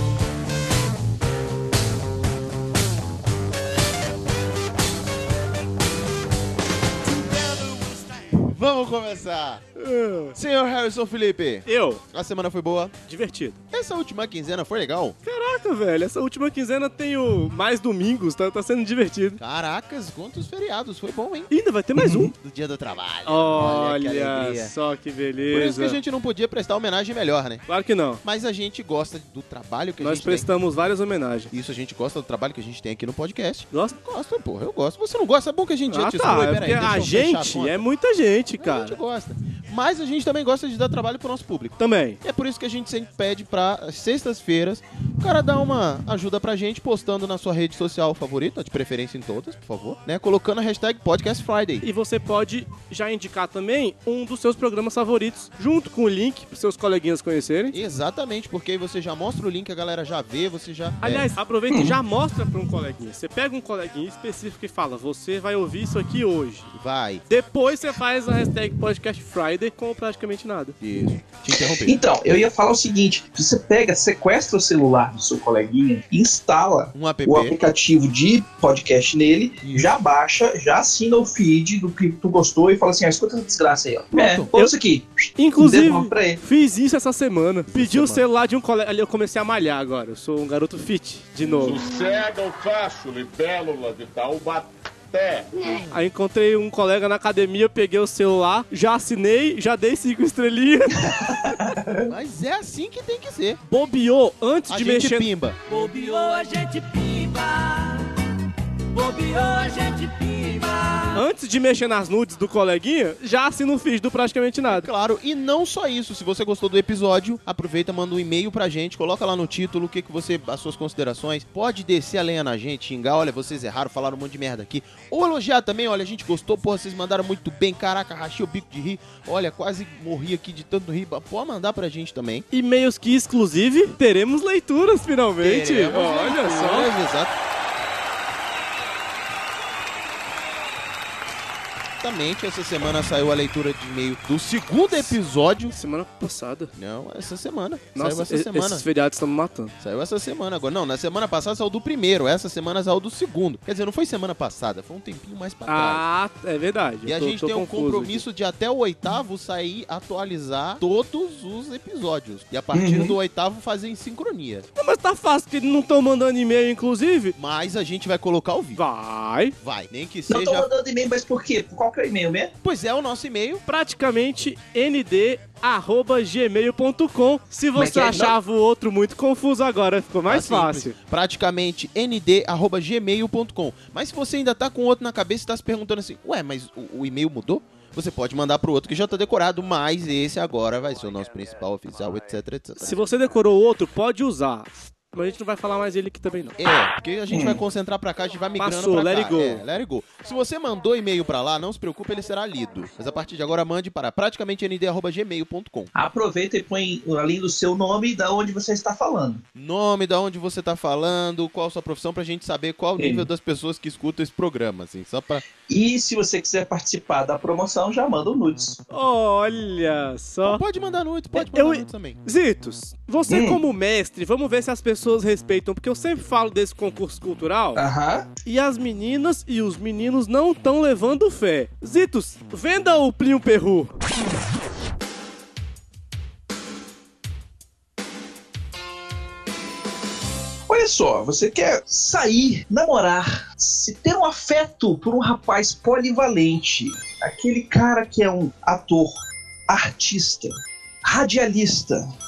Vamos começar. Ah, Senhor Harrison Felipe, Eu, a semana foi boa. divertido. Essa última quinzena foi legal. Caraca, velho, essa última quinzena tem o mais domingos, tá, tá sendo divertido. Caracas, quantos feriados. Foi bom, hein? E ainda vai ter mais um. Do dia do trabalho. Olha, que alegria. só que beleza. Por isso que a gente não podia prestar homenagem melhor, né? Claro que não, Mas a gente gosta do trabalho que a nós gente prestamos várias homenagens. tem. Isso, a gente gosta do trabalho que a gente tem aqui no podcast. Nossa, Gosta, porra, eu gosto. Você não gosta? É bom que a gente ah, te exclui, tá, é peraí, porque deixa a eu fechar a gente conta. é muita gente, A cara. gente gosta. Mas a gente também gosta de dar trabalho pro nosso público. Também. É por isso que a gente sempre pede pra sextas-feiras o cara dar uma ajuda pra gente postando na sua rede social favorita, de preferência em todas, por favor, né? Colocando a hashtag Podcast Friday. E você pode já indicar também um dos seus programas favoritos, junto com o link para seus coleguinhas É. conhecerem. Exatamente, porque aí você já mostra o link, a galera já vê, você já. é, Aliás, aproveita e já mostra para um coleguinha. Você pega um coleguinha específico e fala: Você vai ouvir isso aqui hoje. É, vai. Depois você faz a hashtag Podcast Friday com praticamente nada. Isso. Te interromper. Então, eu ia falar o seguinte: você pega, sequestra o celular do seu coleguinha, instala Um app. o aplicativo de podcast nele, já baixa, já assina o feed do que tu gostou e fala assim, ah, escuta essa desgraça aí, ó. É, Pronto. ouça aqui. Inclusive, Devolve pra ele. fiz isso essa semana. Pedi o semana. celular de um colega. Ali eu comecei a malhar agora. Eu sou um garoto fit, de novo. Uhum. Sossega o cacho, libélula de Taubaté. Aí encontrei um colega na academia, eu peguei o celular, já assinei, já dei cinco estrelinhas. Mas é assim que tem que ser. Bobeou antes A de gente mexer. pimba. Bobeou, a gente pimba. Bobeou, a gente pimba. Antes de mexer nas nudes do coleguinha, já assina o feed do Praticamente Nada. Claro, e não só isso. Se você gostou do episódio, aproveita, manda um e-mail pra gente, coloca lá no título o que, que você, as suas considerações. Pode descer a lenha na gente, xingar, olha, vocês erraram, falaram um monte de merda aqui. Ou elogiar também, olha, a gente gostou, porra, vocês mandaram muito bem, caraca, rachei o bico de rir. Olha, quase morri aqui de tanto rir. Pode mandar pra gente também. E-mails que, exclusive, teremos leituras finalmente. Teremos Olha leituras, só. Exato. Exatamente, essa semana saiu a leitura de e-mail do segundo episódio. Semana passada. Não, essa semana. saiu Nossa, essa e- semana. esses feriados estão me matando. Saiu essa semana agora. Não, na semana passada saiu do primeiro, essa semana saiu do segundo. Quer dizer, não foi semana passada, foi um tempinho mais pra trás. Ah, é verdade. E Eu a tô- gente tô tem um confuso compromisso de até o oitavo sair, atualizar todos os episódios. E a partir Uhum. do oitavo fazer em sincronia. aqui. Não, mas tá fácil, porque não estão mandando e-mail, inclusive. Mas a gente vai colocar o vídeo. Vai. Vai, nem que Não tô seja. mandando e-mail, mas por quê? Por qual que é o e-mail mesmo? Pois é, o nosso e-mail. Praticamente nd.gmail.com. Se Como é você que é? achava o outro muito confuso agora, ficou mais Tá fácil. simples. Praticamente nd.gmail.com. Mas se você ainda tá com outro na cabeça e tá se perguntando assim, ué, mas o, o e-mail mudou? Você pode mandar pro outro que já tá decorado, mas esse agora vai ser o nosso principal oficial, etc, etc. Se você decorou outro, pode usar. Mas a gente não vai falar mais ele aqui também, não. É, porque a gente vai concentrar pra cá, a gente vai migrando Passou, pra cá. let it go. É, let it go. Se você mandou e-mail pra lá, não se preocupe, ele será lido. Mas a partir de agora, mande para praticamente nd.gmail.com. Aproveita e põe além do seu nome e da onde você está falando. Nome, da onde você tá falando, qual sua profissão, pra gente saber qual o Sim. nível das pessoas que escutam esse programa, assim, só pra... E se você quiser participar da promoção, já manda o nudes. Olha só. Pode mandar nudes, pode Eu- mandar nudes também. Zitos, você Hum. como mestre, vamos ver se as pessoas respeitam, porque eu sempre falo desse concurso cultural Ah. Aham. e as meninas e os meninos não estão levando fé. Zitos, venda o Plinio Perru. Olha só, você quer sair, namorar, se ter um afeto por um rapaz polivalente, aquele cara que é um ator, artista, radialista,